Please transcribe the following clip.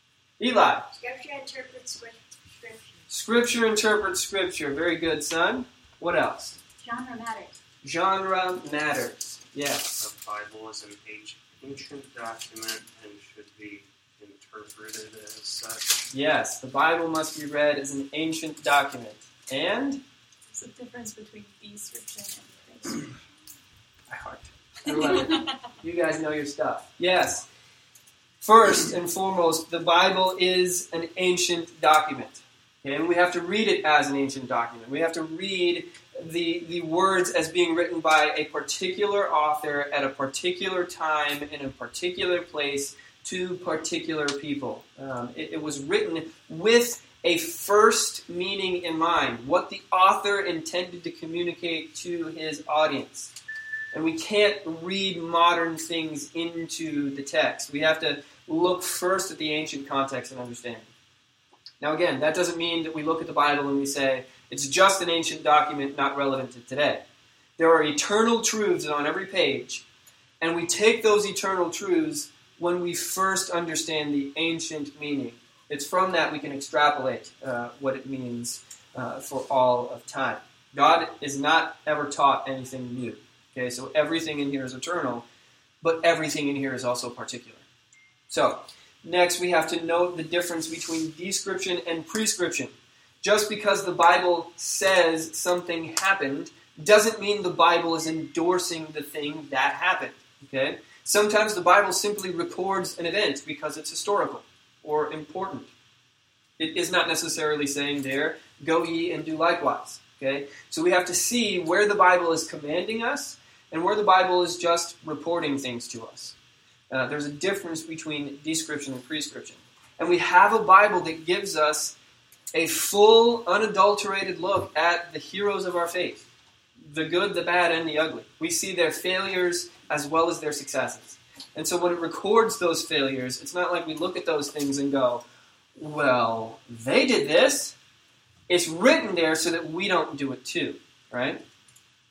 Eli. Scripture interprets scripture. Scripture interprets scripture. Very good, son. What else? Genre matters. Genre matters. Yes. The Bible is an ancient document and should be interpreted as such. Yes, the Bible must be read as an ancient document. And? What's the difference between description and prescription? By heart. You guys know your stuff. Yes. First and foremost, the Bible is an ancient document. Okay? And we have to read it as an ancient document. We have to read the, the words as being written by a particular author at a particular time in a particular place to particular people. Um, it, it was written with a first meaning in mind, what the author intended to communicate to his audience. And we can't read modern things into the text. We have to look first at the ancient context and understanding. Now, again, that doesn't mean that we look at the Bible and we say it's just an ancient document not relevant to today. There are eternal truths on every page, and we take those eternal truths when we first understand the ancient meaning. It's from that we can extrapolate uh, what it means uh, for all of time. God is not ever taught anything new. Okay, so everything in here is eternal, but everything in here is also particular. So, next we have to note the difference between description and prescription. Just because the Bible says something happened doesn't mean the Bible is endorsing the thing that happened. Okay? Sometimes the Bible simply records an event because it's historical or important. It is not necessarily saying there, go ye and do likewise. Okay? So we have to see where the Bible is commanding us and where the Bible is just reporting things to us. Uh, there's a difference between description and prescription. And we have a Bible that gives us a full, unadulterated look at the heroes of our faith the good, the bad, and the ugly. We see their failures as well as their successes. And so when it records those failures, it's not like we look at those things and go, well, they did this, It's written there so that we don't do it too, right?